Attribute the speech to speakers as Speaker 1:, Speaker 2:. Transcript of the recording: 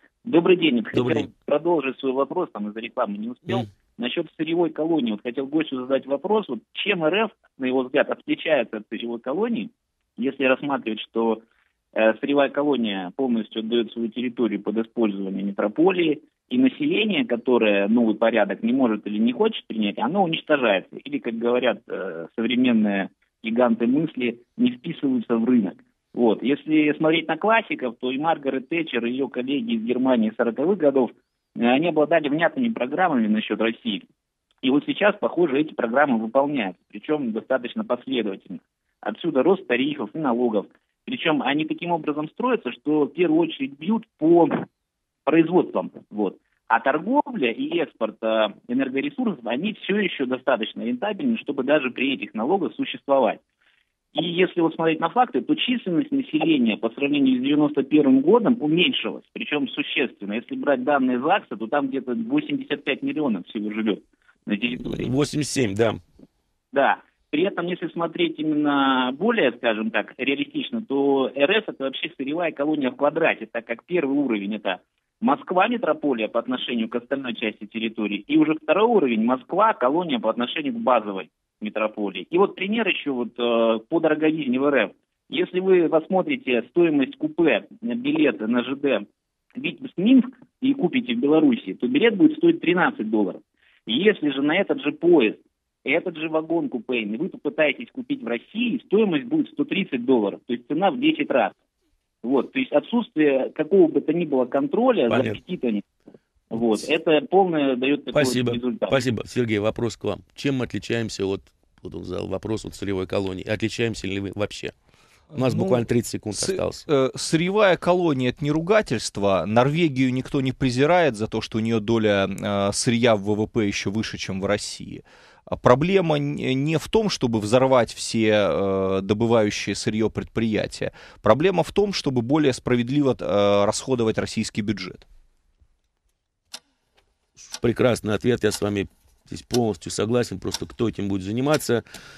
Speaker 1: Добрый день. Добрый хотел день. продолжить свой вопрос, там из-за рекламы не успел. Mm. Насчет сырьевой колонии, вот хотел гостю задать вопрос, вот чем РФ, на его взгляд, отличается от сырьевой колонии, если рассматривать, что э, сырьевая колония полностью отдает свою территорию под использование метрополии, и население, которое новый порядок не может или не хочет принять, оно уничтожается. Или, как говорят э, современные гиганты мысли, не вписываются в рынок. Вот. Если смотреть на классиков, то и Маргарет Тэтчер, и ее коллеги из Германии 40-х годов, э, они обладали внятными программами насчет России. И вот сейчас, похоже, эти программы выполняются, причем достаточно последовательно. Отсюда рост тарифов и налогов. Причем они таким образом строятся, что в первую очередь бьют по производством. Вот. А торговля и экспорт э, энергоресурсов, они все еще достаточно рентабельны, чтобы даже при этих налогах существовать. И если вот смотреть на факты, то численность населения по сравнению с 91 годом уменьшилась, причем существенно. Если брать данные ЗАГСа, то там где-то 85 миллионов всего живет на территории.
Speaker 2: 87, да.
Speaker 1: Да. При этом, если смотреть именно более, скажем так, реалистично, то РФ это вообще сырьевая колония в квадрате, так как первый уровень это Москва метрополия по отношению к остальной части территории, и уже второй уровень Москва колония по отношению к базовой метрополии. И вот пример еще вот э, по дороговизне в РФ. Если вы посмотрите стоимость купе билета на ЖД Витебск-Минск и купите в Беларуси, то билет будет стоить 13 долларов. Если же на этот же поезд, этот же вагон купейный вы попытаетесь купить в России, стоимость будет 130 долларов, то есть цена в 10 раз. Вот, то есть отсутствие какого бы то ни было контроля Понятно. за аппетитами, вот, это полное дает
Speaker 2: такой Спасибо. результат. Спасибо. Сергей, вопрос к вам. Чем мы отличаемся от, вот он задал вопрос от сырьевой колонии, отличаемся ли вы вообще? У нас ну, буквально 30 секунд с, осталось.
Speaker 3: Э, сырьевая колония это не ругательство. Норвегию никто не презирает за то, что у нее доля э, сырья в ВВП еще выше, чем в России. Проблема не в том, чтобы взорвать все э, добывающие сырье предприятия. Проблема в том, чтобы более справедливо э, расходовать российский бюджет.
Speaker 2: Прекрасный ответ, я с вами здесь полностью согласен, просто кто этим будет заниматься.